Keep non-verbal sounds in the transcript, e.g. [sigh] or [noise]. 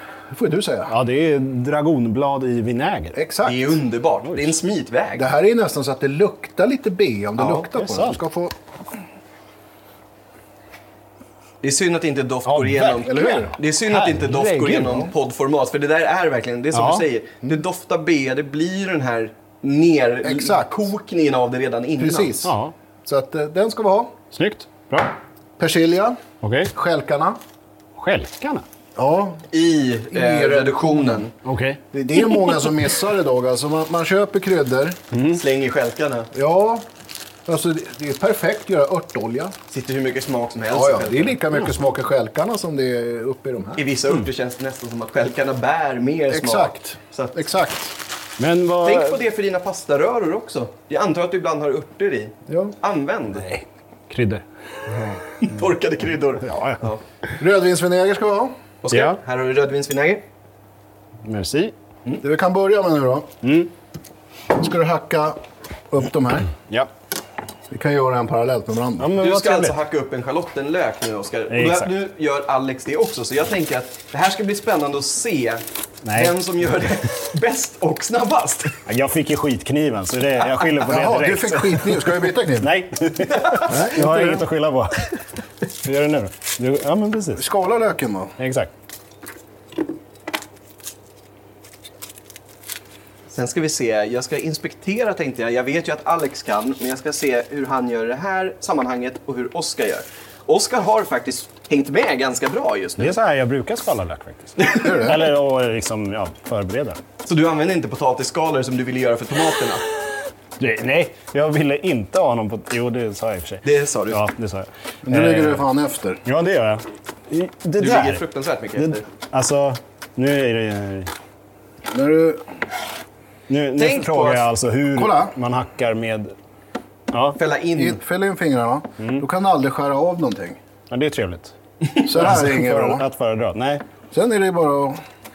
Det får ju du säga. Ja, det är dragonblad i vinäger. Exakt. Det är underbart. Det är en smitväg. Det här är nästan så att det luktar lite B om du Ja, luktar det på är den. Du sant. ska få... Det är synd att inte doft Ja, går igenom. verkligen. Eller hur? Det är synd att inte doft går Herregud. igenom poddformat, för det där är verkligen, det är som Ja. du säger, det doftar B, det blir den här ner Exakt. kokningen av det redan innan. Precis. Ja. Så att, eh, den ska vi ha. Snyggt. Bra. Persilja, Okej. stjälkarna. Stjälkarna. Ja, I, eh, reduktionen. Okej. det, det är många som missar idag. Alltså man, man köper kryddor. Mm. Släng i stjälkarna. Ja, alltså det, det är perfekt att göra örtolja. Sitter hur mycket smak som helst Ja, i ja, det är stjälkarna. lika mycket smak i stjälkarna som det är uppe i de I här. vissa örter känns det nästan som att stjälkarna bär mer smak. Exakt. Så att, Exakt. Men vad... tänk på det för dina pastaröror också. Jag antar att du ibland har örter i. Ja. Använd Kryddor. torkade kryddor. Ja, ja. Rödvinsvinäger ska vi ha. Oskar, Ja. här har du rödvinsvinäger. Merci. Det vi kan börja med nu då. Då ska du hacka upp de här. Ja. Vi kan göra en parallellt med ja varandra. men Du vad ska trevligt. alltså hacka upp en schalottenlök nu, Oskar. Exakt. Och nu gör Alex det också, så jag tänker att det här ska bli spännande att se Nej. vem som gör det [laughs] bäst och snabbast. Jag fick ju skitkniven, så det, jag skyller på det Jaha, du direkt. fick skitkniv. Ska vi byta kniv? Nej, jag har inget att skylla på. Hur gör du nu? Du, ja, men precis. Skala löken då. Exakt. Sen ska vi se, jag ska inspektera tänkte jag. Jag vet ju att Alex kan, men jag ska se hur han gör i det här sammanhanget och hur Oskar gör. Oskar har faktiskt hängt med ganska bra just Det nu. är så här jag brukar skala lök faktiskt. Eller och liksom, ja, förbereda. Så du använder inte potatisskalor som du ville göra för tomaterna? Det, nej, jag ville inte ha någon på... Jo, det sa jag i och för sig. Det sa du. Ja, det sa jag. Nu Eh, ligger du fan efter. Ja, det gör jag. I- Det där. Du ligger fruktansvärt mycket det, efter. alltså, nu är det... När du... Nu, nu Tänk frågar på- jag alltså hur Kolla. man hackar med... Ja, Fälla i- in. Fäll in fingrarna. Mm. Då kan du aldrig skära av någonting. ja det är trevligt. [laughs] Så här är inget För- bra. Att föredra. Nej, Sen är det bara att...